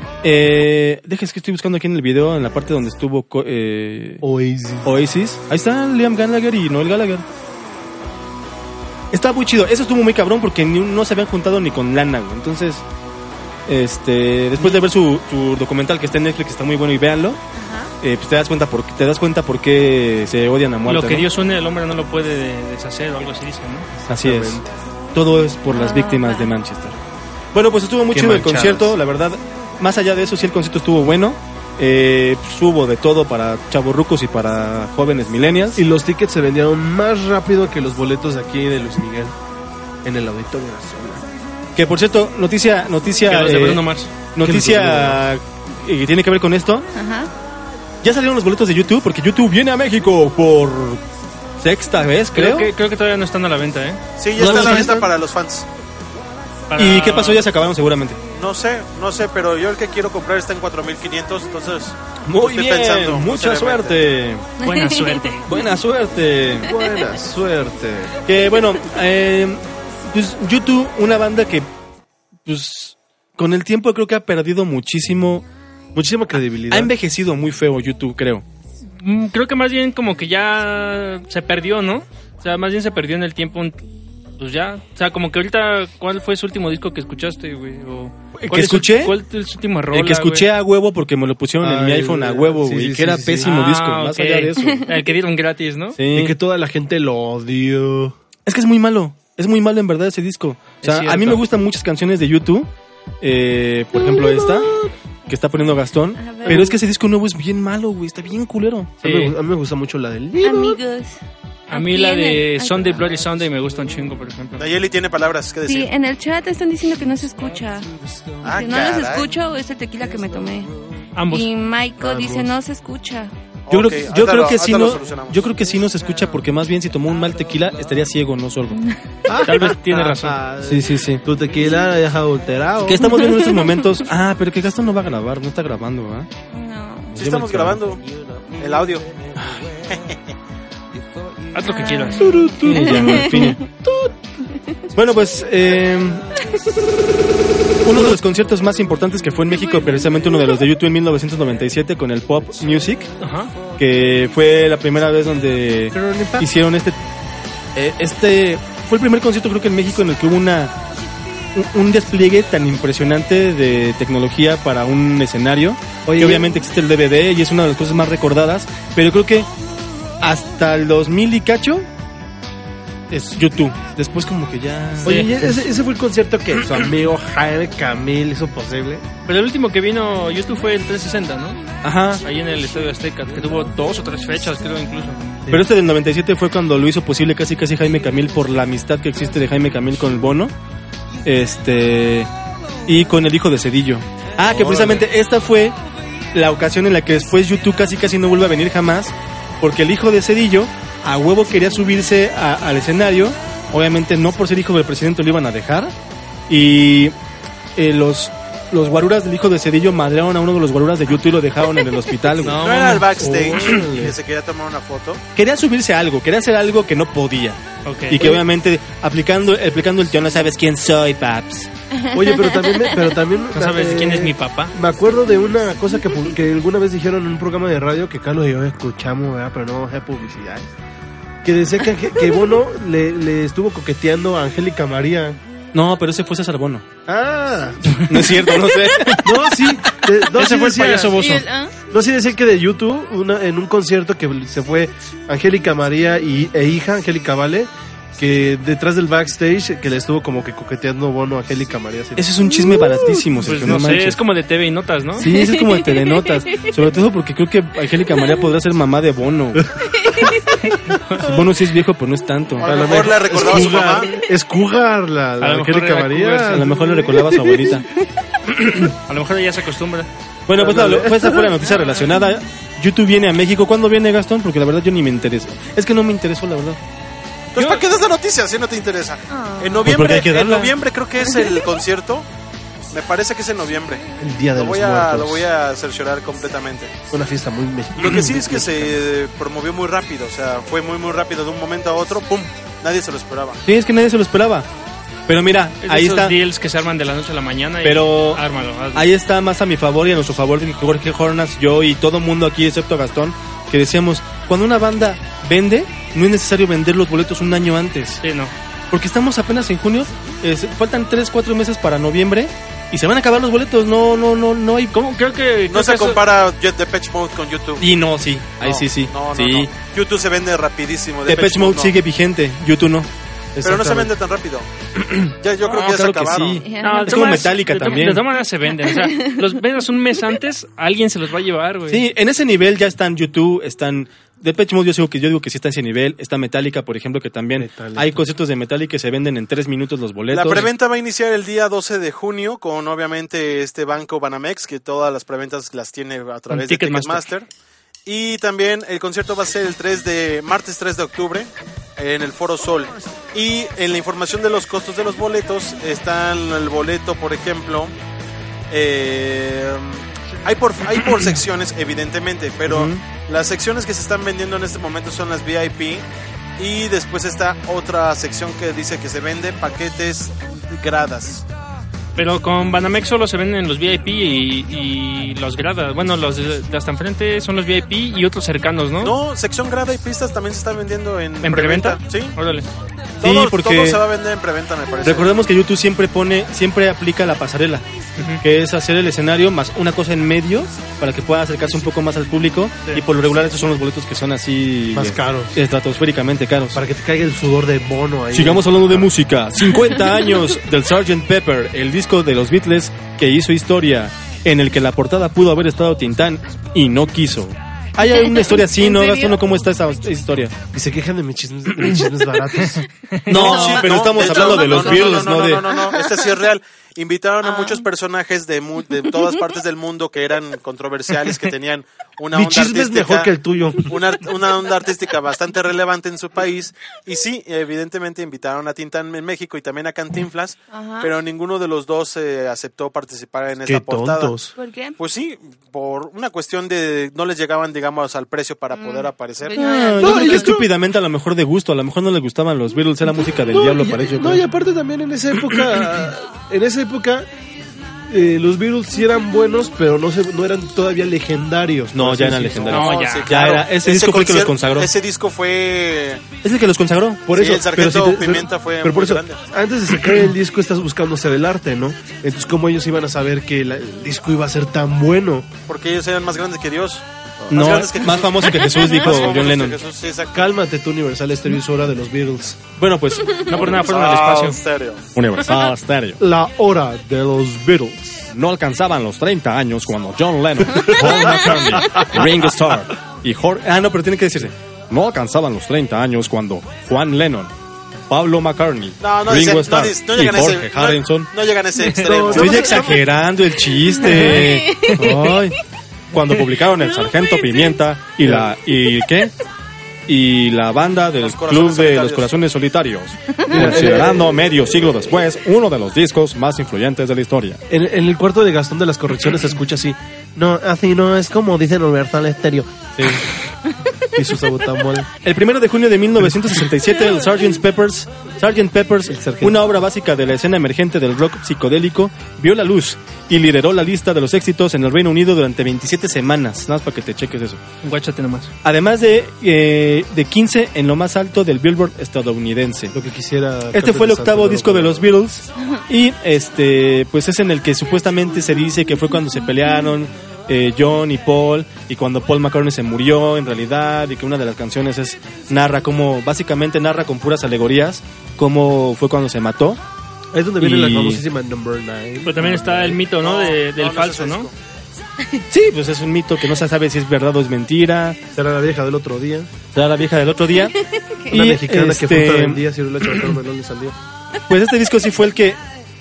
Eh, deja, es que estoy buscando aquí en el video, en la parte donde estuvo co- eh, Oasis. Oasis. Ahí está Liam Gallagher y Noel Gallagher. Está muy chido. Eso estuvo muy cabrón porque ni un- no se habían juntado ni con lana, güey. Entonces, este, después de ver su, su documental que está en Netflix, está muy bueno y véanlo, eh, pues te das cuenta por qué- te das cuenta por qué se odian a muerte. Lo que ¿no? Dios une, el hombre no lo puede deshacer o algo así dice, ¿no? Así es. Todo es por las Ah, víctimas claro. de Manchester. Bueno, pues estuvo muy Qué chido el manchadas. concierto, la verdad. Más allá de eso, sí el concierto estuvo bueno. Eh, pues, hubo de todo para chavorrucos y para jóvenes millennials. Y los tickets se vendieron más rápido que los boletos de aquí de Luis Miguel en el Auditorio Nacional. Que por cierto, noticia, noticia, que los de eh, Bruno Mars. noticia eh, que tiene que ver con esto. Ajá. Ya salieron los boletos de YouTube porque YouTube viene a México por sexta vez, creo. Creo que, creo que todavía no están a la venta, ¿eh? Sí, ya No, está no, la no, venta no. para los fans. Para- ¿Y qué pasó? Ya se acabaron seguramente. No sé, no sé, pero yo el que quiero comprar está en 4500, entonces. Muy estoy bien, pensando, mucha seriamente. suerte. Buena suerte. Buena suerte. Buena suerte. Que bueno, eh, pues YouTube, una banda que, pues, con el tiempo creo que ha perdido muchísimo. Muchísima Ha credibilidad. envejecido muy feo YouTube, creo. Mm, Creo que más bien como que ya se perdió, ¿no? O sea, más bien se perdió en el tiempo. un- Pues ya. O sea, como que ahorita, ¿cuál fue su último disco que escuchaste, güey? O, ¿Que ¿cuál es su- escuché? ¿Cuál es su última rola? el que escuché güey? a huevo porque me lo pusieron en mi Ay, iPhone a sí, huevo, sí, güey. sí, que era sí. pésimo Ah, disco, más ok. allá de eso. El que dieron gratis, ¿no? Sí. Y que toda la gente lo odió. Es que es muy malo. Es muy malo en verdad ese disco. O Es sea, a mí cierto. me gustan muchas canciones de YouTube. Eh, por ejemplo, esta que está poniendo Gastón. A ver. Pero es que ese disco nuevo es bien malo, güey. Está bien culero. A, Sí. mí, me gu- a mí me gusta mucho la del... Amigos. A mí la Aquí en de el- Sunday Bloody Sunday me gusta un chingo, por ejemplo. Nayeli tiene palabras que decir. Sí, en el chat están diciendo que no se escucha. Ah, que no los caray. escucho, es el tequila que me tomé. Ambos. Y Maiko dice, no se escucha. Yo Ok, creo, yo ahorita creo lo- que ahorita sí lo no, solucionamos. yo creo que sí nos escucha porque más bien si tomó un mal tequila estaría ciego, no sordo. Tal vez tiene razón. Ah, Sí, sí, sí. Tu tequila la deja alterado. Que estamos viendo en estos momentos. Ah, pero que Gastón no va a grabar, no está grabando, ¿verdad? No. Sí, estamos grabando el audio. Haz lo que quieras. Y ya, en fin. Bueno, pues eh, uno de los conciertos más importantes que fue en México, precisamente uno de los de YouTube en 1997 con el Pop Music, Ajá. que fue la primera vez donde hicieron este eh, este fue el primer concierto creo que en México en el que hubo una un, un despliegue tan impresionante de tecnología para un escenario Oye, que obviamente existe el DVD y es una de las cosas más recordadas pero creo que hasta el 2000 y cacho es YouTube después como que ya Oye, Sí. ¿y ese, ese fue el concierto que su amigo Jaime Camil hizo posible. Pero el último que vino YouTube fue el 360, ¿no? ajá Ahí en el Estadio Azteca, que tuvo dos o tres fechas, creo incluso. pero este del 97 fue cuando lo hizo posible casi casi Jaime Camil por la amistad que existe de Jaime Camil con el Bono este y con el hijo de Cedillo. Ah, que precisamente esta fue la ocasión en la que después YouTube casi casi no vuelve a venir jamás, porque el hijo de Cedillo a huevo quería subirse a- al escenario, obviamente no por ser hijo del presidente lo iban a dejar, y eh, los, los guaruras del hijo de Cedillo madrearon a uno de los guaruras de YouTube y lo dejaron en el hospital. güey. No, No era mames. el backstage y que se quería tomar una foto. Quería subirse a algo, quería hacer algo que no podía, Ok. y que obviamente aplicando, aplicando el tío no sabes quién soy, paps. Oye, pero también... me- pero también No sabes eh, quién es mi papá. Me acuerdo de una cosa que, pu- que alguna vez dijeron en un programa de radio que Carlos y yo escuchamos, ¿verdad? pero no vamos a hacer publicidad. Que decía que, Ange- que Bono le, le estuvo coqueteando a Angélica María. No, pero ese fue César Bono. Ah, No es cierto, no sé. no, sí. de- no, ese sí fue el decía- payaso Y Bozo. el- ah, No sí decía que de YouTube, una- en un concierto que se fue Angélica María y, e hija Angélica Vale, que detrás del backstage, que le estuvo como que coqueteando bono a Angélica María. así. Ese es un chisme baratísimo, Pues Sergio, no, no sé, manches. es como de TV y notas, ¿no? Sí, ese es como de telenotas. Sobre todo porque creo que Angélica María podrá ser mamá de Bono. Bono sí es viejo, pero no es tanto. A lo mejor la recordaba su mamá. Es Cougar, la, la A lo mejor Angélica era María. Cougar, A lo mejor le recordaba a su abuelita. A lo mejor ella se acostumbra. Bueno, pues, no, lo- pues esa fue la noticia relacionada. YouTube viene a México. ¿Cuándo viene Gastón? Porque la verdad yo ni me intereso. Es que no me interesó, la verdad. Entonces, Pues, ¿para qué das la noticia si no te interesa? Ah. En Pues porque noviembre, hay que en darla. noviembre creo que es el concierto. Me parece que es en noviembre. El día de Lo los voy a, muertos. lo voy a cerciorar completamente. Fue Una fiesta muy mexicana. Lo que sí es que se promovió muy rápido, o sea, fue muy muy rápido de un momento a otro, ¡pum! Nadie se lo esperaba. Sí, es que nadie se lo esperaba. Pero mira, Es de ahí esos está. deals que se arman de la noche a la mañana. y Pero ármalo. hazlo. Ahí está más a mi favor y a nuestro favor que Jorge Hornas, yo y todo mundo aquí, excepto Gastón, que decíamos, cuando una banda vende, no es necesario vender los boletos un año antes. Sí, no. Porque estamos apenas en junio, es- faltan 3, 4 meses para noviembre y se van a acabar los boletos. No, no, no, no hay... ¿Cómo? Creo que. No creo que se eso- compara Jet Depeche Mode con YouTube. Y no, sí, ahí No, sí, sí. No, no, sí. no. YouTube se vende rapidísimo. Depeche Mode no. sigue vigente, YouTube no. Pero no se Exactamente. vende tan rápido. ya, yo creo No, que Ah, claro ya se que acabaron. sí. ya. No, Es de como todas- Metallica de to- también. De todas maneras se venden. O sea, los vendas un mes antes, alguien se los va a llevar, güey. Sí, en ese nivel ya están YouTube, están Depeche Mode, yo digo que yo digo que sí está en ese nivel, está Metallica, por ejemplo, que también Metallica. hay conciertos de Metallica que se venden en tres minutos los boletos. La preventa va a iniciar el día 12 de junio con obviamente este banco Banamex que todas las preventas las tiene a través de Ticketmaster. Ticketmaster. Y también el concierto va a ser el 3 de martes 3 de octubre en el Foro Sol. Y en la información de los costos de los boletos están el boleto, por ejemplo, eh, hay por hay por secciones evidentemente, pero Ujú. las secciones que se están vendiendo en este momento son las VIP y después está otra sección que dice que se vende paquetes gradas. Pero con Banamex solo se venden los VIP y, y los gradas. Bueno, los de de hasta enfrente son los VIP y otros cercanos, ¿no? No, sección grada y pistas también se está vendiendo en, ¿En preventa? Sí, Órale. Sí, todo, porque- todo se va a vender en preventa, me parece. Recordemos que YouTube siempre pone, siempre aplica la pasarela, Ujú. que es hacer el escenario más una cosa en medio para que pueda acercarse un poco más al público y por lo regular esos son los boletos que son así Más eh, caros. estratosféricamente caros. Para que te caiga el sudor de bono ahí. Sigamos hablando de música. 50 años del Sgt. Pepper, el disco de los Beatles que hizo historia, en el que la portada pudo haber estado Tintán y no quiso. Hay una historia así, ¿En ¿no? serio? Gastuno, ¿cómo está esa esa historia? Y se quejan de mis chismes, de mis chismes baratos. No, sí, pero no, estamos hecho, hablando de no, los no, Beatles, no, no, no no, de... no, no, no, este sí es real. Invitaron a muchos personajes de, mu- de todas partes del mundo que eran controversiales, que tenían una Mi onda chisme es artística. mejor que el tuyo. una, art- una onda artística bastante relevante en su país. Y sí, evidentemente invitaron a Tintán en México y también a Cantinflas, Ajá. pero ninguno de los dos eh, aceptó participar en Qué esta portada. tontos. ¿Por qué? Pues sí, por una cuestión de no les llegaban, digamos, al precio para poder aparecer. Pues Ah, no, yo No, creo y que yo- estúpidamente a lo mejor de gusto, a lo mejor no les gustaban los Beatles, era música del diablo y, eh, para ellos. no, y aparte también en esa época, en esa época, eh, los Beatles sí eran buenos, pero no, se, no eran todavía legendarios. No, por ya así eran decirlo. legendarios. No, ya. Ya era, ese disco fue el que los consagró. Ese disco fue... Es el que los consagró. Por Sí, eso, el Sargento pero Pimienta fue pero por muy eso, grande. Antes de sacar el disco estás buscando saber el arte, ¿no? Entonces, ¿cómo ellos iban a saber que la- el disco iba a ser tan bueno? Porque ellos eran más grandes que Dios. No, grandes que más Jesús. famoso que Jesús, dijo Más famosos John que Lennon. Jesús, sí, exacto. Cálmate tú, Universal Stereo es hora de los Beatles. Bueno, pues, Ah, No por nada fueron al Ah, espacio. serio. Universal Stereo. La hora de los Beatles. no alcanzaban los 30 años cuando John Lennon, Paul McCartney, Ringo Starr y Jorge... Ah, no, pero tiene que decirse. No alcanzaban los 30 años cuando Juan Lennon, Pablo McCartney, No, no, Ringo dicen- no, Starr dis- no y llegan a ese- Jorge no- Harrison. No llegan a ese extremo. Estoy exagerando el chiste. Ay. Cuando publicaron El Sargento Pimienta y la... ¿Y qué? Y la banda del Los Club de Corazones los Corazones Solitarios. Solitarios, considerando medio siglo después uno de los discos más influyentes de la historia. En, en el cuarto de Gastón de las correcciones se escucha así. No, así no, es como dicen Universal Stereo. Sí. y su sabotamol. El primero de junio de 1967, el Sgt. Peppers, Sgt. Peppers, una obra básica de la escena emergente del rock psicodélico, vio la luz y lideró la lista de los éxitos en el Reino Unido durante 27 semanas. Nada más para que te cheques eso. Guáchate nomás. Además de, eh, de 15 en lo más alto del Billboard estadounidense. Lo que quisiera. Este fue el octavo disco de los Beatles y este pues es en el que supuestamente se dice que fue cuando se pelearon eh, John y Paul y cuando Paul McCartney se murió en realidad y que una de las canciones es narra como básicamente narra con puras alegorías cómo fue cuando se mató. Es donde viene la Y- famosísima Number 9. Pero también está el mito, ¿no? De- del falso, ¿no? Sí, pues es un mito que no se sabe si es verdad o es mentira. Será la vieja del otro día. Será la vieja del otro día. Una mexicana que fue este, otra vendida, Cirula Chantón Melón y salió. Pues este disco sí fue el que